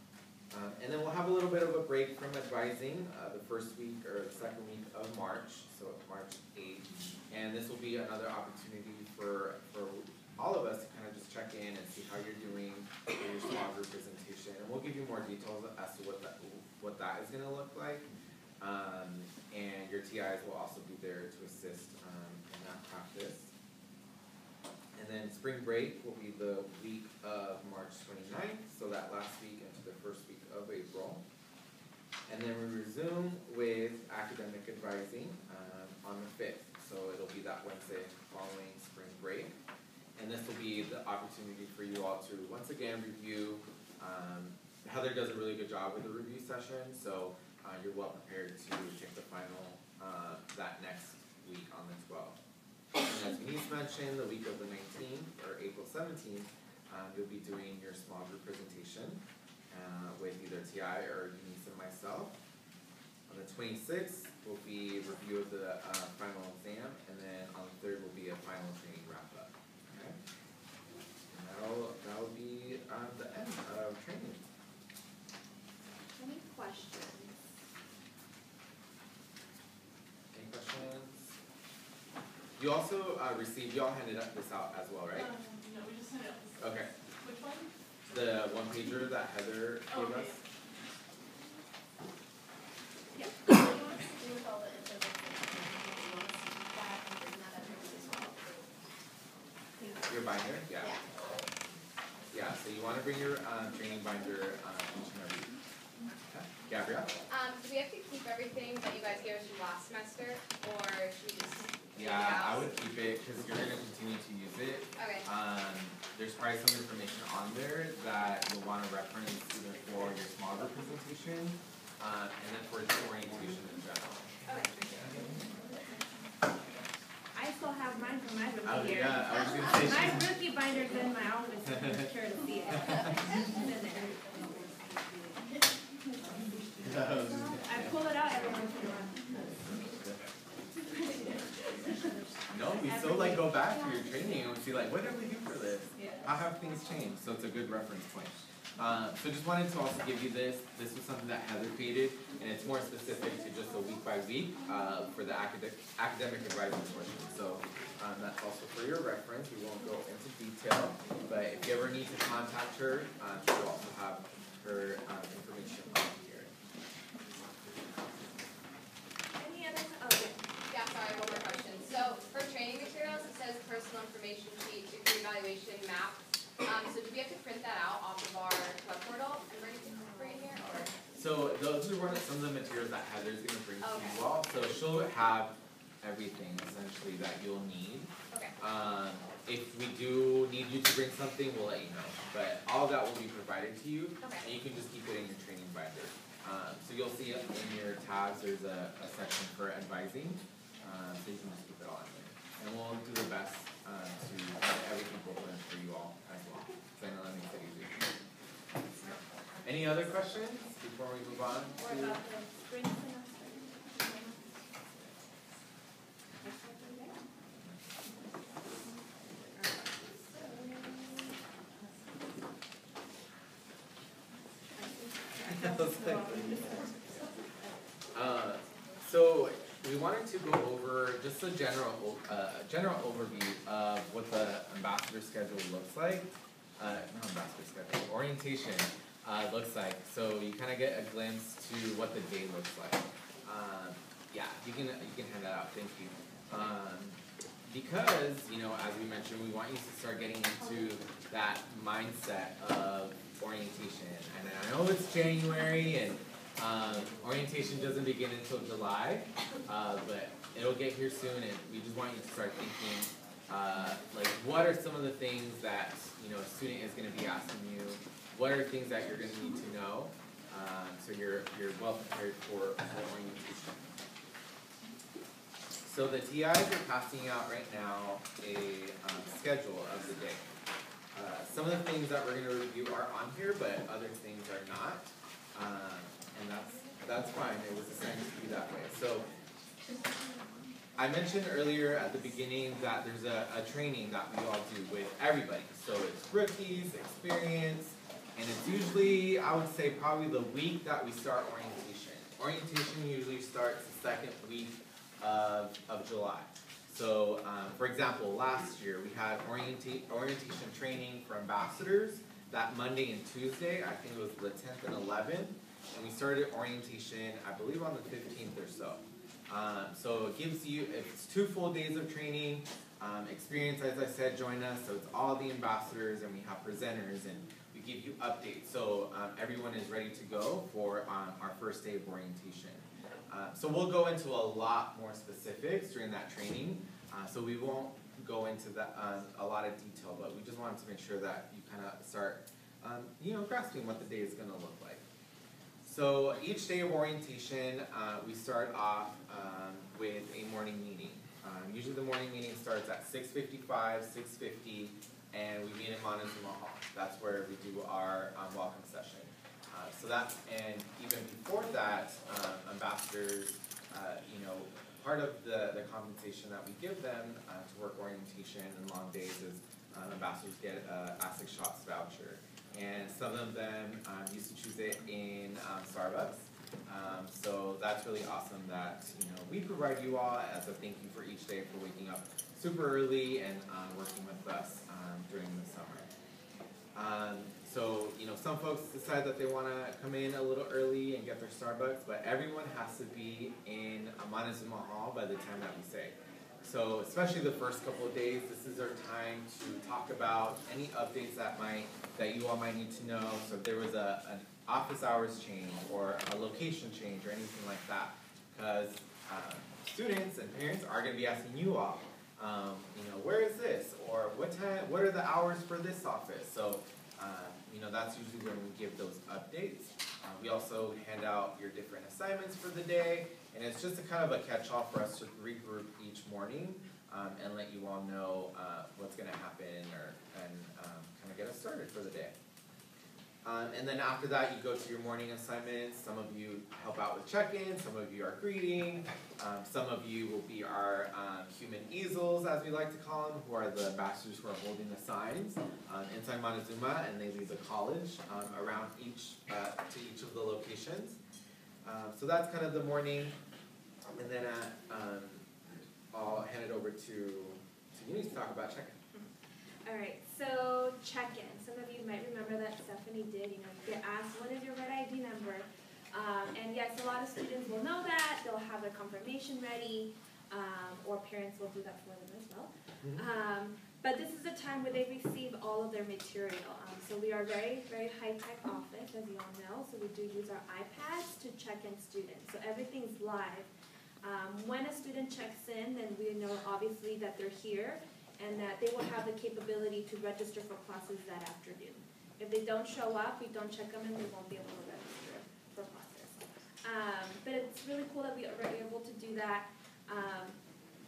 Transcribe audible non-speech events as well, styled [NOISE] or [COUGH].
Um, and then we'll have a little bit of a break from advising, uh, the first week or the second week of March, so March eighth. And this will be another opportunity for, for all of us to kind of just check in and see how you're doing in your small group presentation. And we'll give you more details as to what that, what that is gonna look like. Um, and your TIs will also be there to assist, um, in that practice. And then spring break will be the week of March 29th, so that last week into the first week of April. And then we resume with academic advising, um, on the fifth, so it'll be that Wednesday following spring break. And this will be the opportunity for you all to once again review, um, Heather does a really good job with the review session, so, uh, you're well prepared to take the final, uh, that next week on the twelfth. And as Denise mentioned, the week of the nineteenth, or April seventeenth, um, you'll be doing your small group presentation, uh, with either TI or Denise and myself. On the twenty-sixth will be review of the, uh, final exam, and then on the third will be a final training wrap-up, okay? And that'll, that'll be, uh, the end of training. Any questions? Any questions? You also, uh, received, y'all handed up this out as well, right? Um, no, we just it out. Okay, Which one? the one pager that Heather Oh, gave okay. us? Yeah. What do you want us to do with all the information? Do you want us to keep that and bring that up here as well? Your binder, yeah. Yeah, so you wanna bring your, um, training binder, um, each and every. Gabrielle? Um, do we have to keep everything that you guys gave us from last semester, or should we just? leave it Yeah, I would keep it, cause you're gonna continue to use it. Okay, Um, there's probably some information on there that you'll wanna reference either for your small group presentation, uh, and then for orientation in general. okay. I still have mine from my Oh, rookie year. yeah, I was gonna [LAUGHS] say My rookie binder's in my office, I'm [LAUGHS] sure to see it. [LAUGHS] It's in there. I pull it out every once in a while. No, we still like go back to your training and we see like, what did we do for this? Yeah. How have things changed? So it's a good reference point. Uh, so just wanted to also give you this, this was something that Heather created, and it's more specific to just a week by week, uh, for the academic, academic advising portion. So, um, that's also for your reference, we won't go into detail, but if you ever need to contact her, uh, she'll also have her, um, information on here. Any other, okay, Yeah, sorry, one more question. So for training materials, it says personal information sheet, degree evaluation map. Um, so do we have to print that out off of our web portal and bring it to, bring it here, or? So those are one of some of the materials that Heather's gonna bring to you all, so she'll have everything essentially that you'll need. Okay. Um, if we do need you to bring something, we'll let you know, but all of that will be provided to you, and you can just keep it in your training binder. Um, so you'll see in your tabs, there's a, a section for advising, um, so you can just keep it all in there. And we'll do the best, uh, to get everything put in for you all as well, so I know that makes it easy. Any other questions before we move on or to? about the spring semester [LAUGHS] so we wanted to go over just a general, uh, general overview of what the ambassador schedule looks like. Uh, not ambassador schedule, orientation, uh, looks like, so you kinda get a glimpse to what the day looks like. Um, yeah, you can, you can hand that out, thank you. Um, because, you know, as we mentioned, we want you to start getting into that mindset of orientation. And I know it's January and um, orientation doesn't begin until July, uh, but it'll get here soon, and we just want you to start thinking, uh, like, what are some of the things that you know a student is going to be asking you? What are things that you're going to need to know, um, so you're you're well prepared for, for orientation. So the TIs are passing out right now a um, schedule of the day. Uh, some of the things that we're gonna review are on here, but other things are not. Um, and that's, that's fine, it was assigned to be that way. So, I mentioned earlier at the beginning that there's a, a training that we all do with everybody. So it's rookies, experience, and it's usually, I would say, probably the week that we start orientation. Orientation usually starts the second week of, of July. So, um, for example, last year, we had orienta- orientation training for ambassadors that Monday and Tuesday, I think it was the tenth and eleventh, and we started orientation, I believe on the fifteenth or so. Um, so it gives you, it's two full days of training, um, experience, as I said, join us, so it's all the ambassadors and we have presenters and we give you updates, so, um, everyone is ready to go for, um, our first day of orientation. Uh, so we'll go into a lot more specifics during that training, uh, so we won't go into that, uh, a lot of detail, but we just wanted to make sure that you kind of start, um, you know, grasping what the day is gonna look like. So each day of orientation, uh, we start off um, with a morning meeting. Um, usually the morning meeting starts at six fifty-five, six fifty, and we meet in Montezuma Hall. That's where we do our um, welcome session. Uh, so that, and even before that, um, ambassadors, uh, you know, part of the, the compensation that we give them uh, to work orientation and long days is um, ambassadors get a Aztec Shops voucher and some of them um, used to choose it in um, Starbucks. Um, so that's really awesome that you know we provide you all as a thank you for each day for waking up super early and uh, working with us um, during the summer. Um, so you know some folks decide that they want to come in a little early and get their Starbucks, but everyone has to be in Montezuma Hall by the time that we say. So especially the first couple of days, this is our time to talk about any updates that might, that you all might need to know. So if there was a, an office hours change or a location change or anything like that. Because um, students and parents are gonna be asking you all, um, you know, where is this? Or what time, what are the hours for this office? So, um, you know, that's usually when we give those updates. Uh, we also hand out your different assignments for the day, and it's just a kind of a catch-all for us to regroup each morning um, and let you all know uh, what's going to happen or and um, kind of get us started for the day. Um, and then after that, you go to your morning assignments. Some of you help out with check-in. Some of you are greeting. Um, some of you will be our um, human easels, as we like to call them, who are the ambassadors who are holding the signs um, inside Montezuma, and they lead the college um, around each uh, to each of the locations. Um, so that's kind of the morning. And then, uh, um, I'll hand it over to, to to talk about check-in. Alright, so check-in, some of you might remember that Stephanie did, you know, get asked, what is your red ID number? Um, and yes, a lot of students will know that, they'll have their confirmation ready, um, or parents will do that for them as well. Mhm. Um, but this is a time where they receive all of their material, um, so we are very, very high-tech office, as you all know, so we do use our iPads to check in students, so everything's live. Um, when a student checks in, then we know obviously that they're here, and that they will have the capability to register for classes that afternoon. If they don't show up, we don't check them and they won't be able to register for classes. Um, but it's really cool that we are able to do that. Um,